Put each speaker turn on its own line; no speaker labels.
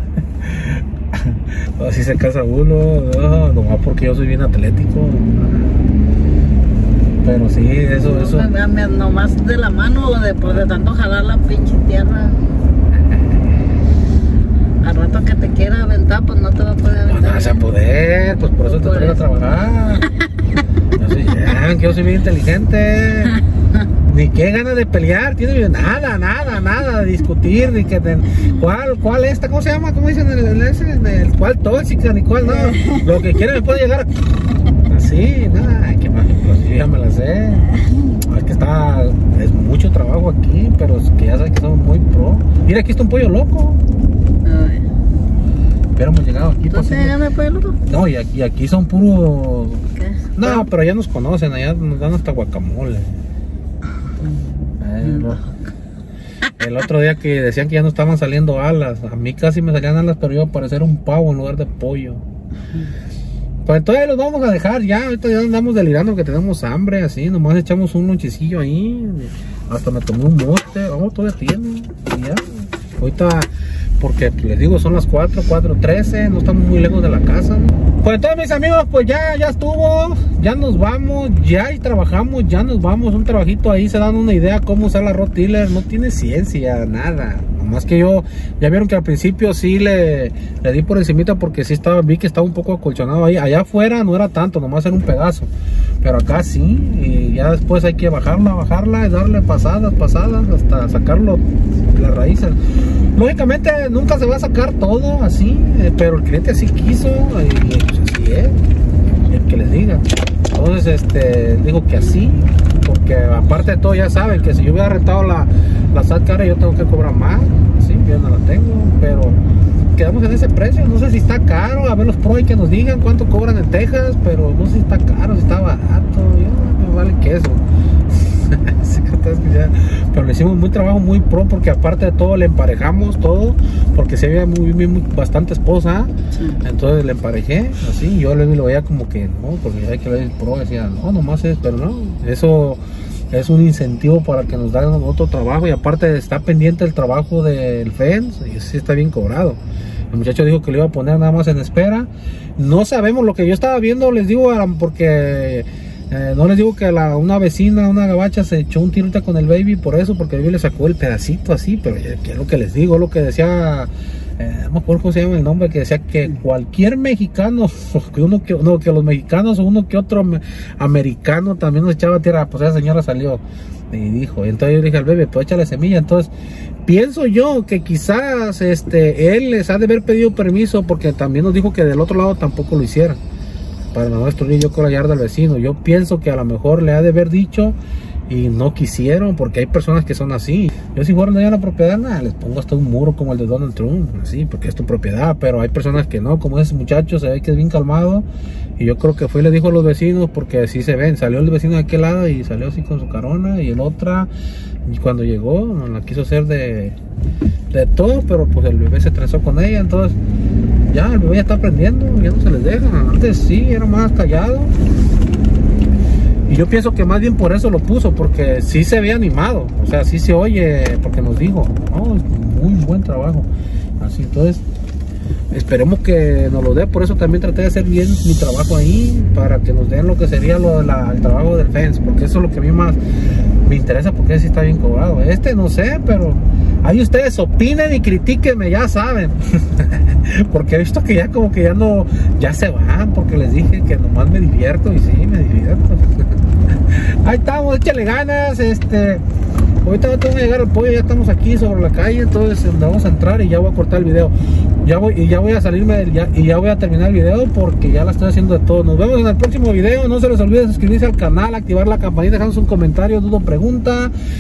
Así se casa uno, no, nomás porque yo soy bien atlético. Pero sí, eso, eso.
Nomás de la mano de, pues, de tanto jalar la pinche tierra. Al rato que te quiera aventar, pues no te va a poder
No,
aventar.
no vas a poder, pues por eso te traigo a trabajar. Yo soy, que yo soy bien inteligente. Ni qué ganas de pelear, tiene nada, nada, nada de discutir, ni que te- cuál, cuál esta, ¿cómo se llama? ¿Cómo dicen el, el, ese? El- cuál tóxica, ni cuál, no. Lo que quiere me puede llegar así, nada, ay, qué más, pues ya me la sé. Es que está, es mucho trabajo aquí, pero es que ya sabes que somos muy pro. Mira, aquí está un pollo loco.
Ay.
Hubiéramos llegado aquí.
¿Tú
pues,
te
sí.
ganas por el otro?
No, y aquí, aquí son puros.
¿Qué?
No, pero ya nos conocen, allá nos dan hasta guacamole. No. El otro día que decían que ya no estaban saliendo alas, a mí casi me salían alas, pero iba a parecer un pavo en lugar de pollo. Pues entonces los vamos a dejar ya, ahorita ya andamos delirando que tenemos hambre, así, nomás echamos un lonchecillo ahí, hasta me tomé un mote, vamos, todavía tiene, y ya. Ahorita, porque pues, les digo, son las 4, 4, 13, no estamos muy lejos de la casa, ¿no? Pues entonces mis amigos, pues ya, ya estuvo, ya nos vamos, ya y trabajamos, ya nos vamos, un trabajito ahí, se dan una idea cómo usar la Rod Tiller, no tiene ciencia, nada. Más que yo, ya vieron que al principio sí le, le di por encimita porque sí estaba, vi que estaba un poco acolchonado ahí. Allá afuera no era tanto, nomás era un pedazo. Pero acá sí, y ya después hay que bajarla, bajarla y darle pasadas, pasadas hasta sacarlo las raíces. Lógicamente nunca se va a sacar todo así, eh, pero el cliente así quiso y pues así es, el que les diga. Entonces, este, digo que así, porque aparte de todo ya saben que si yo hubiera rentado la, la SAT yo tengo que cobrar más, sí, yo no la tengo, pero quedamos en ese precio, no sé si está caro, a ver los pro y que nos digan cuánto cobran en Texas, pero no sé si está caro, si está barato, yo, me vale queso. Ya- pero le hicimos muy trabajo muy pro porque aparte de todo le emparejamos todo porque se había muy, muy, muy- bastante esposa
Sí.
entonces le emparejé así yo le lo veía como que no porque ya que ver el pro decía no nomás es pero no eso es un incentivo para que nos den otro trabajo y aparte está pendiente el trabajo del fence y sí está bien cobrado. El muchacho dijo que le iba a poner nada más en espera. No sabemos lo que yo estaba viendo les digo porque eh, no les digo que la, una vecina, una gabacha se echó un tirita con el baby por eso, porque el baby le sacó el pedacito así, pero es lo que les digo, lo que decía, eh, no me acuerdo cómo se llama el nombre, que decía que cualquier mexicano, que uno que, no, que los mexicanos o uno que otro ame- americano también nos echaba tierra, pues esa señora salió y dijo, entonces yo dije al bebé, pues échale semilla, entonces pienso yo que quizás este él les ha de haber pedido permiso porque también nos dijo que del otro lado tampoco lo hiciera para no destruir yo con la yarda al vecino. Yo pienso que a lo mejor le ha de haber dicho y no quisieron porque hay personas que son así. Yo si fuera allá a la propiedad, nada, les pongo hasta un muro como el de Donald Trump, así, porque es tu propiedad, pero hay personas que no, como ese muchacho se ve que es bien calmado y yo creo que fue y le dijo a los vecinos porque así se ven, salió el vecino de aquel lado y salió así con su carona y el otra y cuando llegó la quiso hacer de, de todo, pero pues el bebé se trenzó con ella, entonces ya el bebé ya está aprendiendo, ya no se les deja. Antes sí, era más callado. Y yo pienso que más bien por eso lo puso, porque sí se ve animado. O sea, sí se oye, porque nos dijo, no, muy buen trabajo. Así, entonces, esperemos que nos lo dé, por eso también traté de hacer bien mi trabajo ahí, para que nos den lo que sería lo el trabajo del fence, porque eso es lo que a mí más me interesa, porque ese está bien cobrado. Este no sé, pero ahí ustedes opinen y critiquenme, ya saben. porque he visto que ya como que ya no, ya se van, porque les dije que nomás me divierto y sí, me divierto. Ahí estamos, échale ganas, este. Ahorita tengo que llegar al pollo, ya estamos aquí sobre la calle, entonces donde vamos a entrar y ya voy a cortar el video. Ya voy, y ya voy a salirme y ya voy a terminar el video porque ya la estoy haciendo de todo. Nos vemos en el próximo video. No se les olvide suscribirse al canal, activar la campanita, dejarnos un comentario, duda, pregunta.